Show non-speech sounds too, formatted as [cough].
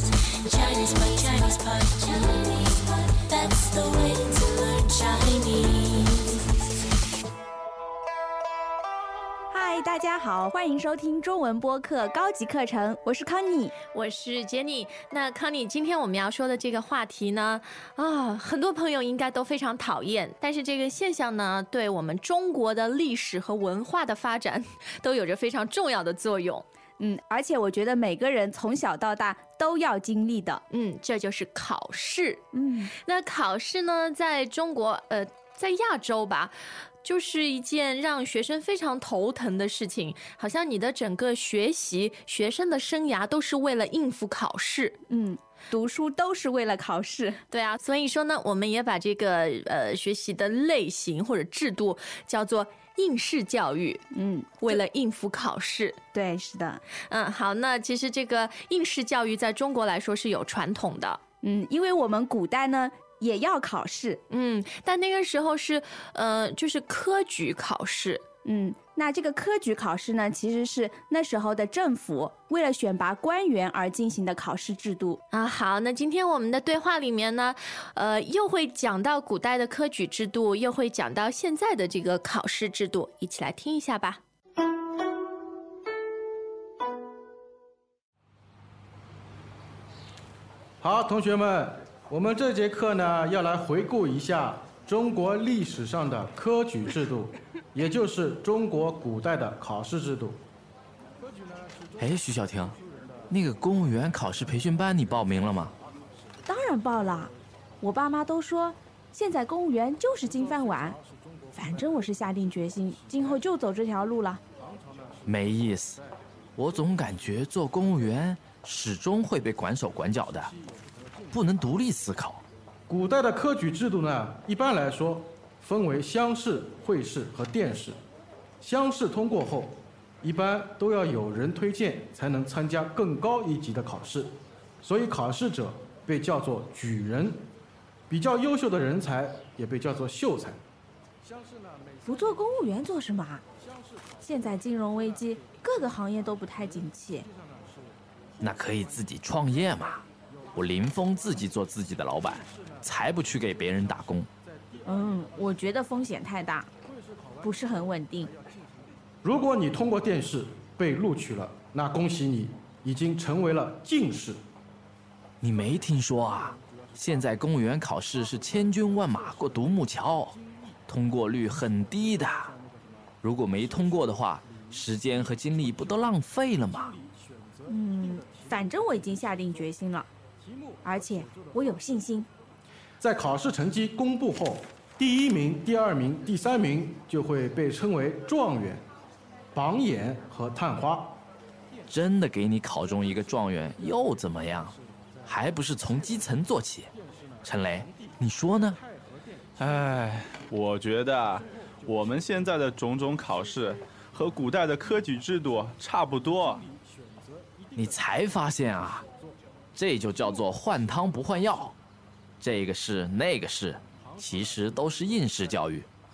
Chinese pot, Chinese pot, Chinese pot. That's the way to learn Chinese. 嗨，大家好，欢迎收听中文播客高级课程，我是康妮。我是 Jenny。那康妮，今天我们要说的这个话题呢，啊，很多朋友应该都非常讨厌，但是这个现象呢，对我们中国的历史和文化的发展 [laughs] 都有着非常重要的作用。嗯，而且我觉得每个人从小到大都要经历的。嗯，这就是考试。嗯，那考试呢，在中国，呃，在亚洲吧。就是一件让学生非常头疼的事情，好像你的整个学习、学生的生涯都是为了应付考试。嗯，读书都是为了考试。对啊，所以说呢，我们也把这个呃学习的类型或者制度叫做应试教育，嗯，为了应付考试。对，是的。嗯，好，那其实这个应试教育在中国来说是有传统的。嗯，因为我们古代呢也要考试。嗯，但那个时候是，呃，就是科举考试，嗯，那这个科举考试呢，其实是那时候的政府为了选拔官员而进行的考试制度。啊，好，那今天我们的对话里面呢，呃，又会讲到古代的科举制度，又会讲到现在的这个考试制度，一起来听一下吧。好，同学们，我们这节课呢要来回顾一下中国历史上的科举制度，也就是中国古代的考试制度。哎，徐小婷，那个公务员考试培训班你报名了吗？当然报了，我爸妈都说，现在公务员就是金饭碗。反正我是下定决心，今后就走这条路了。没意思，我总感觉做公务员始终会被管手管脚的，不能独立思考。古代的科举制度呢，一般来说分为乡试、会试和殿试。乡试通过后，一般都要有人推荐才能参加更高一级的考试，所以考试者被叫做举人，比较优秀的人才也被叫做秀才。不做公务员做什么啊？现在金融危机，各个行业都不太景气。那可以自己创业嘛？我林峰自己做自己的老板，才不去给别人打工。嗯，我觉得风险太大，不是很稳定。如果你通过殿试被录取了，那恭喜你，已经成为了进士。你没听说啊？现在公务员考试是千军万马过独木桥，通过率很低的。如果没通过的话，时间和精力不都浪费了吗？嗯，反正我已经下定决心了，而且我有信心。在考试成绩公布后，第一名、第二名、第三名就会被称为状元、榜眼和探花。真的给你考中一个状元又怎么样？还不是从基层做起？陈雷，你说呢？唉，我觉得啊我们现在的种种考试和古代的科举制度差不多。你才发现啊，这就叫做换汤不换药。这个是那个是，其实都是应试教育，